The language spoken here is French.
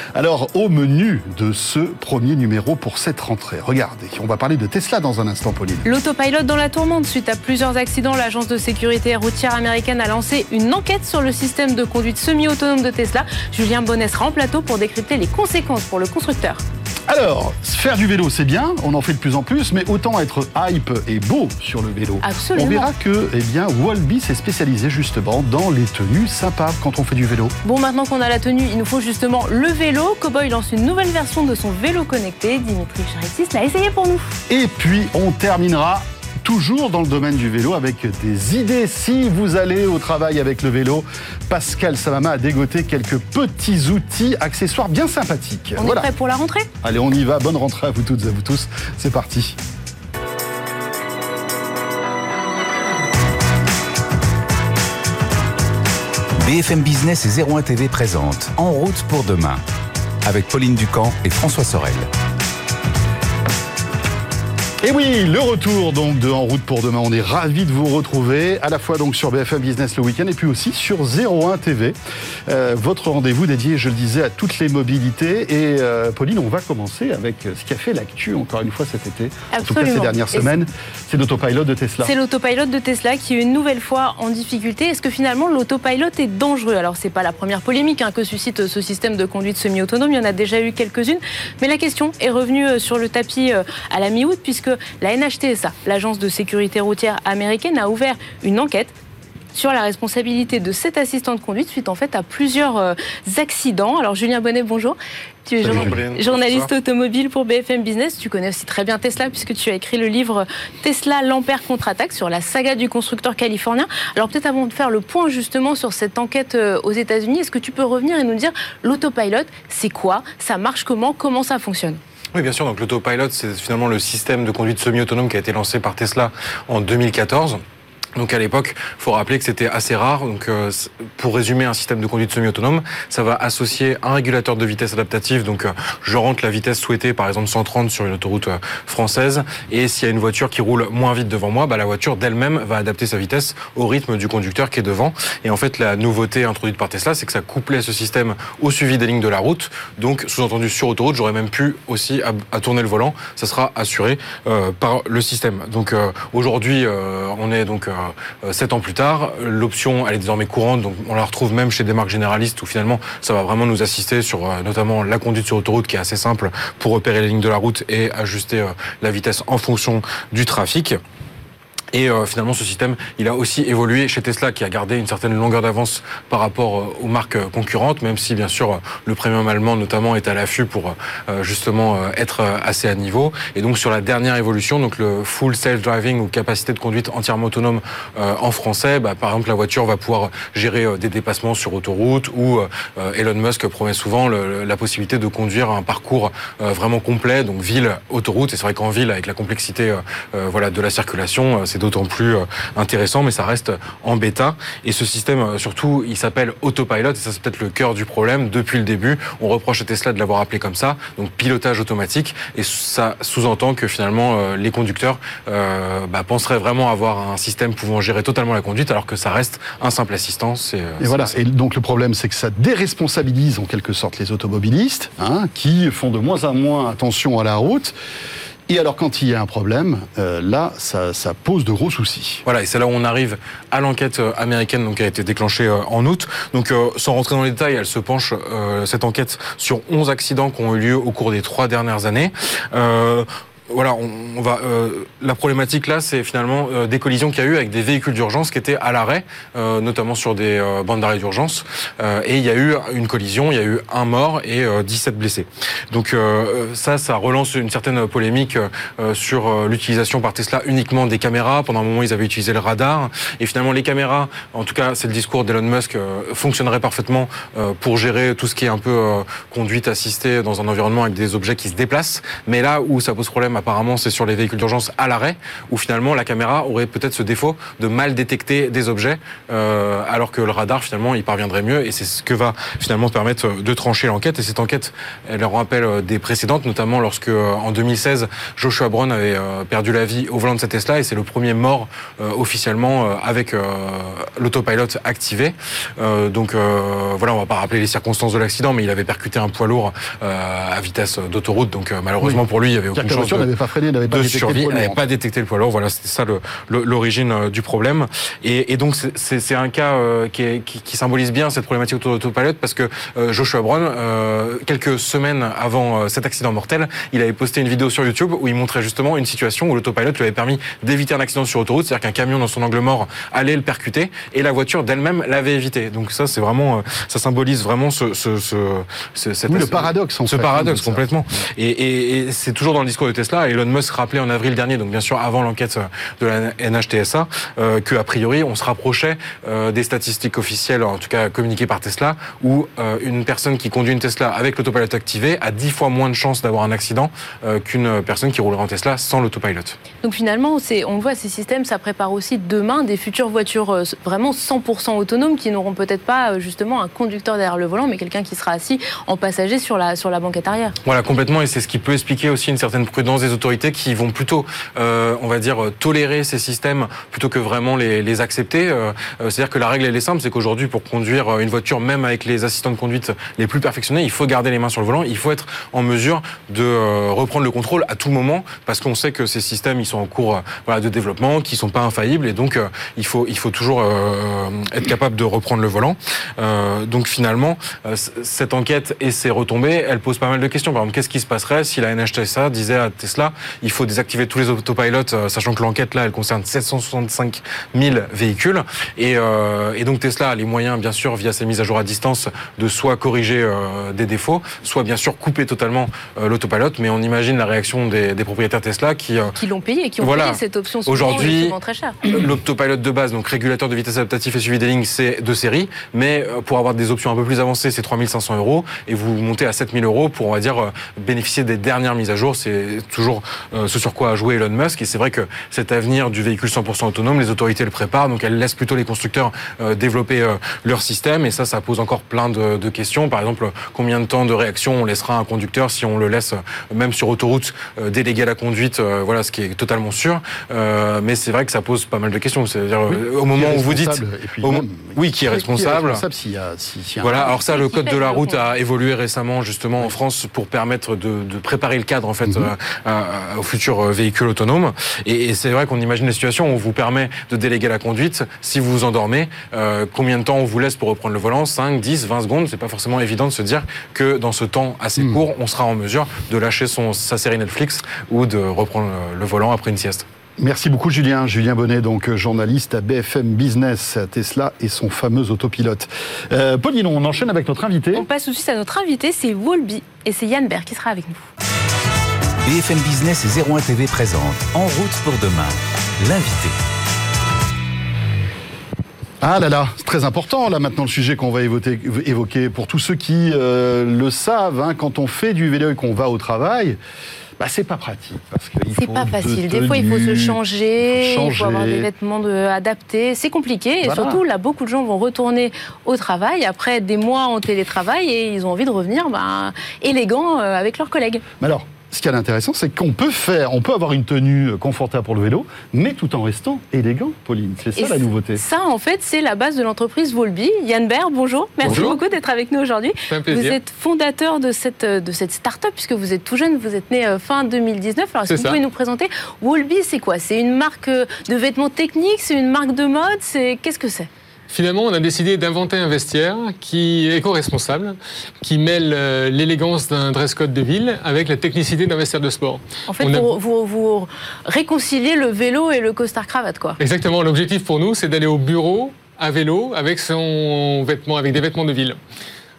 Alors au menu de ce premier numéro pour cette rentrée, regardez, on va parler de Tesla dans un instant Pauline. L'autopilot dans la tourmente. Suite à plusieurs accidents, l'agence de sécurité routière américaine a lancé une enquête sur le système de conduite semi-autonome de Tesla. Julien Bonnet sera en plateau pour décrypter les conséquences pour le constructeur. Alors, faire du vélo, c'est bien, on en fait de plus en plus, mais autant être hype et beau sur le vélo. Absolument. On verra que, eh bien, Walby s'est spécialisé justement dans les tenues sympas quand on fait du vélo. Bon, maintenant qu'on a la tenue, il nous faut justement le vélo. Cowboy lance une nouvelle version de son vélo connecté. Dimitri Charitis l'a essayé pour nous. Et puis, on terminera toujours dans le domaine du vélo avec des idées. Si vous allez au travail avec le vélo, Pascal Savama a dégoté quelques petits outils, accessoires bien sympathiques. On est prêt pour la rentrée? Allez, on y va. Bonne rentrée à vous toutes et à vous tous. C'est parti. BFM Business et 01 TV présente En route pour demain avec Pauline Ducamp et François Sorel. Et oui, le retour donc de En route pour demain. On est ravis de vous retrouver à la fois donc sur BFM Business le week-end et puis aussi sur 01 TV. Euh, votre rendez-vous dédié, je le disais, à toutes les mobilités. Et euh, Pauline, on va commencer avec ce qui a fait l'actu encore une fois cet été, Absolument. en tout cas ces dernières semaines. C'est l'autopilot de Tesla. C'est l'autopilot de Tesla qui est une nouvelle fois en difficulté. Est-ce que finalement l'autopilot est dangereux? Alors c'est pas la première polémique hein, que suscite ce système de conduite semi-autonome. Il y en a déjà eu quelques-unes, mais la question est revenue euh, sur le tapis à la mi-août puisque la NHTSA, l'agence de sécurité routière américaine, a ouvert une enquête sur la responsabilité de cet assistant de conduite suite en fait à plusieurs euh, accidents. Alors Julien Bonnet, bonjour. Tu es journaliste Bonsoir. automobile pour BFM Business. Tu connais aussi très bien Tesla puisque tu as écrit le livre Tesla l'Ampère contre-attaque sur la saga du constructeur californien. Alors peut-être avant de faire le point justement sur cette enquête euh, aux États-Unis, est-ce que tu peux revenir et nous dire l'autopilot, c'est quoi? Ça marche comment? Comment ça fonctionne? Oui, bien sûr. Donc l'autopilot, c'est finalement le système de conduite semi-autonome qui a été lancé par Tesla en 2014. Donc à l'époque, faut rappeler que c'était assez rare. Donc euh, pour résumer, un système de conduite semi-autonome, ça va associer un régulateur de vitesse adaptative. Donc euh, je rentre la vitesse souhaitée, par exemple 130 sur une autoroute euh, française, et s'il y a une voiture qui roule moins vite devant moi, bah, la voiture d'elle-même va adapter sa vitesse au rythme du conducteur qui est devant. Et en fait, la nouveauté introduite par Tesla, c'est que ça couplait ce système au suivi des lignes de la route. Donc sous-entendu sur autoroute, j'aurais même pu aussi à, à tourner le volant. Ça sera assuré euh, par le système. Donc euh, aujourd'hui, on est donc sept ans plus tard. L'option, elle est désormais courante, donc on la retrouve même chez des marques généralistes où finalement, ça va vraiment nous assister sur euh, notamment la conduite sur autoroute qui est assez simple pour repérer les lignes de la route et ajuster euh, la vitesse en fonction du trafic. Et euh, finalement, ce système, il a aussi évolué chez Tesla, qui a gardé une certaine longueur d'avance par rapport euh, aux marques euh, concurrentes, même si bien sûr euh, le premium allemand notamment est à l'affût pour euh, justement être assez à niveau. Et donc sur la dernière évolution, donc le full self driving ou capacité de conduite entièrement autonome en français, bah, par exemple la voiture va pouvoir gérer des dépassements sur autoroute ou Elon Musk promet souvent la possibilité de conduire un parcours vraiment complet, donc ville, autoroute. Et c'est vrai qu'en ville, avec la complexité voilà de la circulation, euh, c'est d'autant plus euh, intéressant, mais ça reste en bêta. Et ce système, euh, surtout, il s'appelle autopilot, et ça c'est peut-être le cœur du problème. Depuis le début, on reproche à Tesla de l'avoir appelé comme ça, donc pilotage automatique, et ça sous-entend que finalement euh, les conducteurs euh, bah, penseraient vraiment avoir un système pouvant gérer totalement la conduite, alors que ça reste un simple assistant. Et voilà. Et donc le problème, c'est que ça déresponsabilise en quelque sorte les automobilistes, hein, qui font de moins en moins attention à la route. Et alors quand il y a un problème, euh, là, ça, pose de gros soucis. Voilà, et c'est là où on arrive à l'enquête euh, américaine donc, qui a été déclenchée euh, en août. Donc, sans rentrer dans les détails, elle se penche, cette enquête, sur 11 accidents qui ont eu lieu au cours des trois dernières années. Voilà, on, va. euh, la problématique là, c'est finalement euh, des collisions qu'il y a eu avec des véhicules d'urgence qui étaient à l'arrêt, euh, notamment sur des euh, bandes d'arrêt d'urgence. Euh, et il y a eu une collision, il y a eu un mort et euh, 17 blessés. Donc ça, ça relance une certaine polémique sur l'utilisation par Tesla uniquement des caméras. Pendant un moment, ils avaient utilisé le radar. Et finalement, les caméras, en tout cas, c'est le discours d'Elon Musk, fonctionneraient parfaitement pour gérer tout ce qui est un peu conduite assistée dans un environnement avec des objets qui se déplacent. Mais là où ça pose problème apparemment c'est sur les véhicules d'urgence à l'arrêt, où finalement la caméra aurait peut-être ce défaut de mal détecter des objets, euh, alors que le radar finalement il parviendrait mieux, et c'est ce que va finalement permettre de trancher l'enquête. Et cette enquête, elle rappelle des précédentes, notamment lorsque en 2016 Joshua Brown avait perdu la vie au volant de sa Tesla, et c'est le premier mort officiellement avec l'autopilot activé. donc voilà, on va pas rappeler les circonstances de l'accident, mais il avait percuté un poids lourd à vitesse d'autoroute, donc malheureusement pour lui, il y avait aucune chance de, n'avait pas freiné, n'avait pas de détecté survie, le poids n'avait pas détecté le poids lourd. Voilà, c'était ça le- le- l'origine euh, du problème. Et, et donc c'est c'est un cas euh, qui, est- qui- qui symbolise bien cette problématique autour de l'autopilot parce que euh, Joshua Brown, euh, quelques semaines avant cet accident mortel, il avait posté une vidéo sur YouTube où il montrait justement une situation où l'autopilot lui avait permis d'éviter un accident sur autoroute, c'est-à-dire qu'un camion dans son angle mort allait le percuter et la voiture d'elle-même l'avait évité. Donc ça, c'est vraiment, euh, ça symbolise vraiment ce, ce, ce, ce- le paradoxe, en ce fait, paradoxe hein, complètement. Et, et- et c'est toujours dans le discours de Tesla. Elon Musk rappelait en avril dernier, donc bien sûr avant l'enquête de la NHTSA, euh, que a priori on se rapprochait euh, des statistiques officielles, en tout cas communiquées par Tesla, où euh, une personne qui conduit une Tesla avec l'autopilot activé a dix fois moins de chances d'avoir un accident euh, qu'une personne qui roulerait en Tesla sans l'autopilot. Donc finalement, on voit ces systèmes, ça prépare aussi demain des futures voitures euh, vraiment 100% autonomes qui n'auront peut-être pas euh, justement un conducteur derrière le volant, mais quelqu'un qui sera assis en passager sur la, sur la banquette arrière. Voilà, complètement, et c'est ce qui peut expliquer aussi une certaine prudence des autorités qui vont plutôt, euh, on va dire, tolérer ces systèmes plutôt que vraiment les, accepter. Euh, euh, C'est-à-dire que la règle, elle est simple, c'est qu'aujourd'hui, pour conduire une voiture, même avec les assistants de conduite les plus perfectionnés, il faut garder les mains sur le volant, il faut être en mesure de reprendre le contrôle à tout moment, parce qu'on sait que ces systèmes, ils sont en cours de développement, qui sont pas infaillibles, et donc il faut il faut toujours être capable de reprendre le volant. Donc finalement, cette enquête et ses retombées, elles posent pas mal de questions. Par exemple, qu'est-ce qui se passerait si la NHTSA disait à Tesla, il faut désactiver tous les autopilotes, euh, sachant que l'enquête là, elle concerne 765 000 véhicules, et, euh, et donc Tesla a les moyens, bien sûr, via ses mises à jour à distance, de soit corriger euh, des défauts, soit bien sûr couper totalement euh, l'autopilote. Mais on imagine la réaction des, des propriétaires Tesla qui Qui l'ont payé, qui ont Voilà. payé cette option Aujourd'hui, souvent très cher. L'autopilot de base, donc régulateur de vitesse adaptatif et suivi des lignes, c'est de série. Mais pour avoir des options un peu plus avancées, c'est 3500 euros. Et vous montez à 7000 euros pour, on va dire, bénéficier des dernières mises à jour. C'est toujours euh, ce sur quoi a joué Elon Musk. Et c'est vrai que cet avenir du véhicule 100% autonome, les autorités le préparent. Donc elles laissent plutôt les constructeurs euh, développer euh, leur système. Et ça, ça pose encore plein de, de questions. Par exemple, combien de temps de réaction on laissera à un conducteur si on le laisse, même sur autoroute, euh, déléguer la conduite. euh, voilà, ce qui est totalement sûr. Euh, mais c'est vrai que ça pose pas mal de questions. C'est-à-dire, au moment Qui est où vous dites. responsable, et puis au mo- même, oui, qui est responsable. s'il y a, si- s'il y a un- Voilà, alors ça, le Qui code de la route a évolué récemment justement en France pour permettre de, de préparer le cadre en fait Mhm. euh, à- aux futurs euh, véhicules autonomes. Et, et c'est vrai qu'on imagine des situations où on vous permet de déléguer la conduite. Si vous vous endormez, euh, combien de temps on vous laisse pour reprendre le volant? 5, 10, 20 secondes? C'est pas forcément évident de se dire que dans ce temps assez Mhm. court, on sera en mesure de lâcher son, sa série Netflix ou de reprendre le, le volant après une sieste. Merci beaucoup Julien. Julien Bonnet, donc euh, journaliste à BFM Business, à Tesla et son fameux autopilote. Euh, Pauline, on enchaîne avec notre invité. On passe tout de suite à notre invité, c'est Wolby et c'est Yann Berg qui sera avec nous. BFM Business et 01 TV présente En route pour demain. L'invité. Ah là là, c'est très important là maintenant le sujet qu'on va évoquer, évoquer. pour tous ceux qui euh, le savent. hein, quand on fait du vélo et qu'on va au travail, bah, c'est pas pratique parce C'est pas de facile. Des fois, il faut se changer, il faut avoir des vêtements de- adaptés. C'est compliqué. Et Voilà. surtout, là, beaucoup de gens vont retourner au travail après des mois en télétravail et ils ont envie de revenir ben, élégants euh, avec leurs collègues. Mais alors, ce qui est intéressant, c'est qu'on peut faire, on peut avoir une tenue confortable pour le vélo, mais tout en restant élégant, Pauline. C'est ça Et la nouveauté. Ça, en fait, c'est la base de l'entreprise Volby. Yann Baird, bonjour. Merci Bonjour. beaucoup d'être avec nous aujourd'hui. Vous êtes fondateur de cette, euh, de cette start-up, puisque vous êtes tout jeune, vous êtes né euh, fin 2019. Alors, est-ce C'est que vous ça. pouvez nous présenter Wolby, c'est quoi? C'est une marque euh, de vêtements techniques C'est une marque de mode C'est Qu'est-ce que c'est? Finalement, on a décidé d'inventer un vestiaire qui est éco-responsable, qui mêle euh, l'élégance d'un dress code de ville avec la technicité d'un vestiaire de sport. En fait, On a- vous, vous, vous réconciliez le vélo et le costard-cravate, quoi. Exactement, l'objectif pour nous, c'est d'aller au bureau à vélo avec son vêtement, avec des vêtements de ville.